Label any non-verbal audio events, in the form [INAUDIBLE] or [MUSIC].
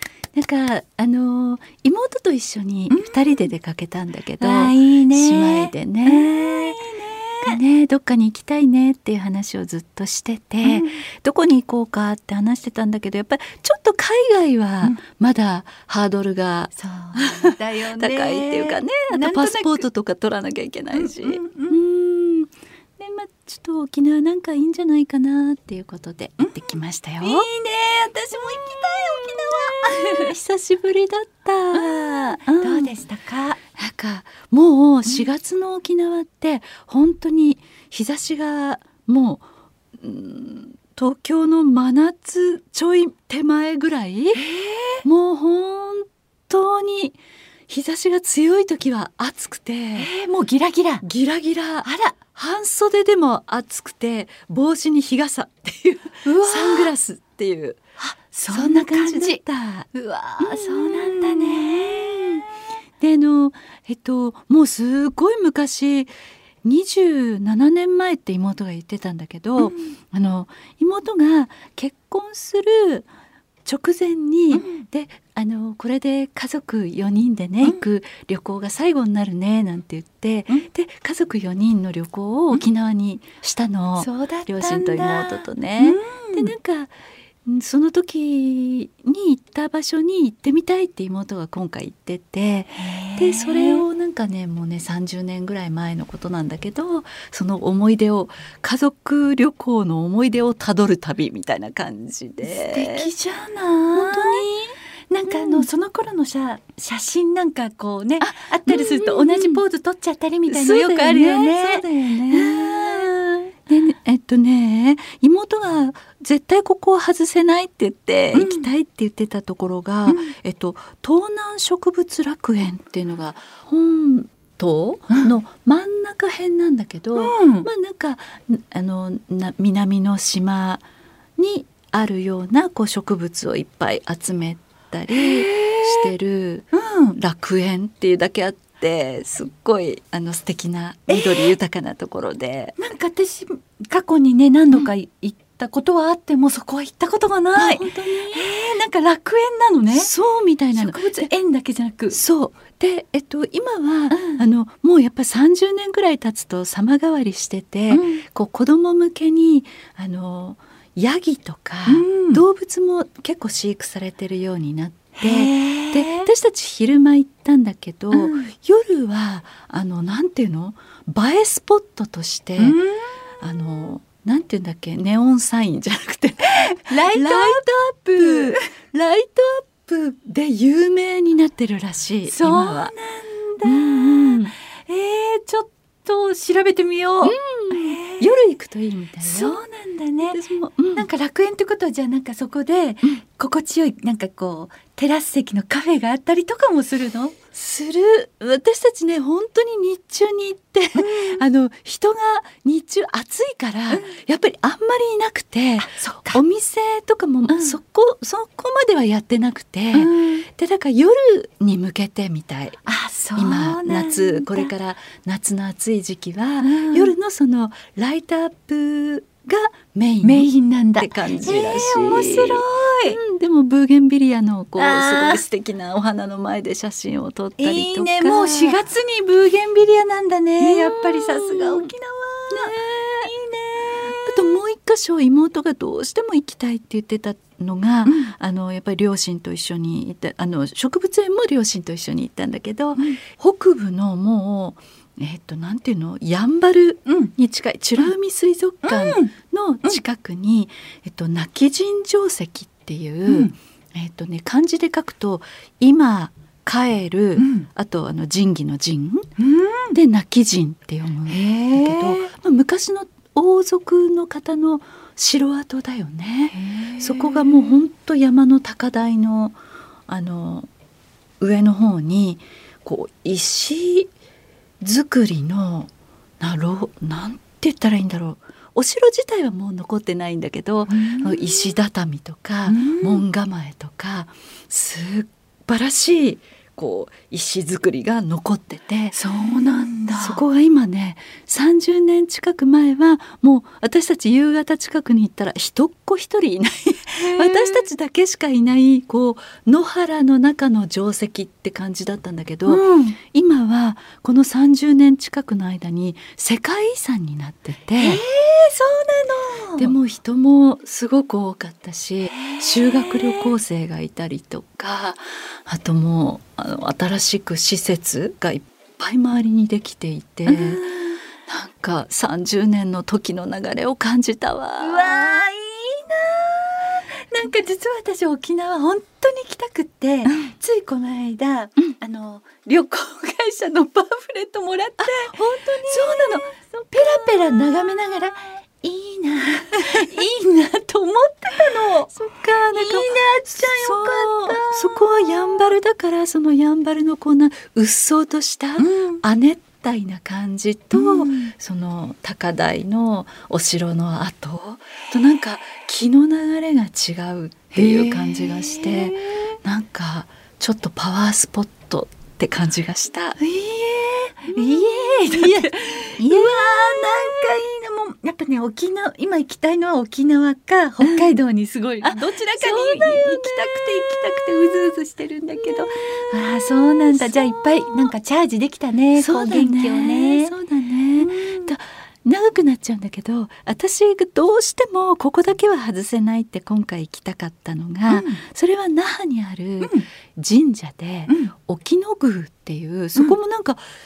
素なんかあのー妹と一緒に2人で出かけたんだけど、あ、いい姉妹ね。でね。ね、どっかに行きたいねっていう話をずっとしてて、どこに行こうかって話してたんだけどやっぱりちょっと海外はまだハードルがそうだよね。 [LAUGHS] 高いっていうかねあなとんとなパくスポートとか取らなきゃいけないし。うんうんうんうんでまあ、ちょっと沖縄なんかいいんじゃないかなっていうことで行ってきましたよ。いいね。私も行きたい、沖縄。 [LAUGHS] 久しぶりだった。どうすでしたかなんかもう4月の沖縄って本当に日差しがもう、うん東京の真夏ちょい手前ぐらい、もう本当に日差しが強い時は暑くて、えー、もうギラギラ。ギラギラあら、半袖でも暑くて帽子に日傘っていううサングラスっていうそんな感じだった。うわうーんそうなんだね。であのえっともうすごい昔27年前って妹が言ってたんだけど、あの妹が結婚する直前に、であのこれで家族4人でね、うん行く旅行が最後になるねなんて言って、うんで家族4人の旅行を沖縄にしたの、そうだったんだ。両親と妹とね。うでんなんかうんその時に行った場所に行ってみたいって妹が今回行っててでそれをなんかねもうね30年ぐらい前のことなんだけどその思い出を家族旅行の思い出をたどる旅みたいな感じで素敵じゃない。本当になんかあうの、んその頃のさ写真なんかこうねああったりするとう同んうんうんじポーズ撮っちゃったりみたいなのよくあるよそうね。だよね。でねえっとね妹が絶対ここを外せないって言って、うん行きたいって言ってたところが、うんえっと東南植物楽園っていうのが本島の真ん中辺なんだけど、うんまあなんかんあのな南の島にあるようなこう植物をいっぱい集めたりしてるうん楽園っていうだけあってすっごいあの素敵な緑豊かなところで、なんか私過去にね何度かい行ったことはあってもそこは行ったことがない。本当に、えーなんか楽園なのね。そうみたいなの植物園だけじゃなく。そうで、えっと、今は、うんあのもうやっぱ30年ぐらい経つと様変わりしてて、うんこう子供向けにあのヤギとか、うん動物も結構飼育されてるようになって。てでで私たち昼間行ったんだけど、うん夜はあのなんていうの映えスポットとして、あのなんていうんだっけネオンサインじゃなくてラライイトトアップライトアップで有名になってるらしいそう今なはんだ、うんうんえー、ちょっと調べてみよう、えー夜行くといいみたいなそうなんだね私も、うんなんか楽園ってことはじゃあなんかそこで心地よいなんかこうテラス席のカフェがあったりとかもするのする私たちね本当に日中に行って、あの人が日中暑いから、やっぱりあんまりいなくてそっお店とかも、うんそこそこまではやってなくて、でだから夜に向けてみたいあそう今なんだ夏これから夏の暑い時期は、うん夜のそのライトアップがメインメインなんだって感じらしい、えー面白いうん、でもブーゲンビリアのこうあーすごい素敵なお花の前で写真を撮ったりとかいいねもう4月にブーゲンビリアなんだね、うんやっぱりさすが沖縄、あともう一箇所妹がどうしても行きたいって言ってたのが、いいねあのやっぱり両親と一緒に行ったあの植物園も両親と一緒に行ったんだけど、ん北部のもうえっとなんていうのやんばるうん、うんに近い美ら海水族館の近くに、えっと泣き人定石っていう、うんえっとね漢字で書くと今帰る、うんあとあの仁義の仁うんで泣き人って読むんだへけど、まあ、昔の王族の方の城跡だよね。えそこがもうほんと山の高台のあの上の方にこう石造りのなろなんて言ったらいいんだろうお城自体はもう残ってないんだけど、うん石畳とか、うん門構えとか素晴らしいこう石造りが残っててそうなんだそこが今ね30年近く前はもう私たち夕方近くに行ったら一っ子一人いない私たちちだけしかいないこう野原の中の定石って感じだったんだけど、うん、今はこの30年近くの間に世界遺産になってて、そうなのでも人もすごく多かったし修学旅行生がいたりとかあともうあの新しく施設がいっぱい周りにできていて、なんか30年の時の流れを感じたわ。うわーいいなーなんか実は私沖縄本当に行きたくって、ついこの間、あの旅行会社のパンフレットもらって本当にそうなのペラペラ眺めながらいいな [LAUGHS] いいなと思ってたのそっかいいなあっちゃんよかったそうそこはやんばるだからそのやんばるのこんなうっそうとしたうん亜熱帯な感じと、うんその高台のお城の跡となんか気の流れが違うっていう感じがしてなんかちょっとパワースポットって感じが [LAUGHS] した。いえいえいえいえうわーなんかいいなもうやっぱね沖縄今行きたいのは沖縄か北海道にすごい、あどちらかにそ行うきだたくよねて行きたくてうずうずしてるんだけど、ああそうなんだじゃあいっぱいなんかチャージできたねこう元気をね。そうだね。うんだ長くなっちゃうんだけど私がどうしてもここだけは外せないって今回行きたかったのが、それは那覇にある神社で、うん沖野宮っていうそこもなんか、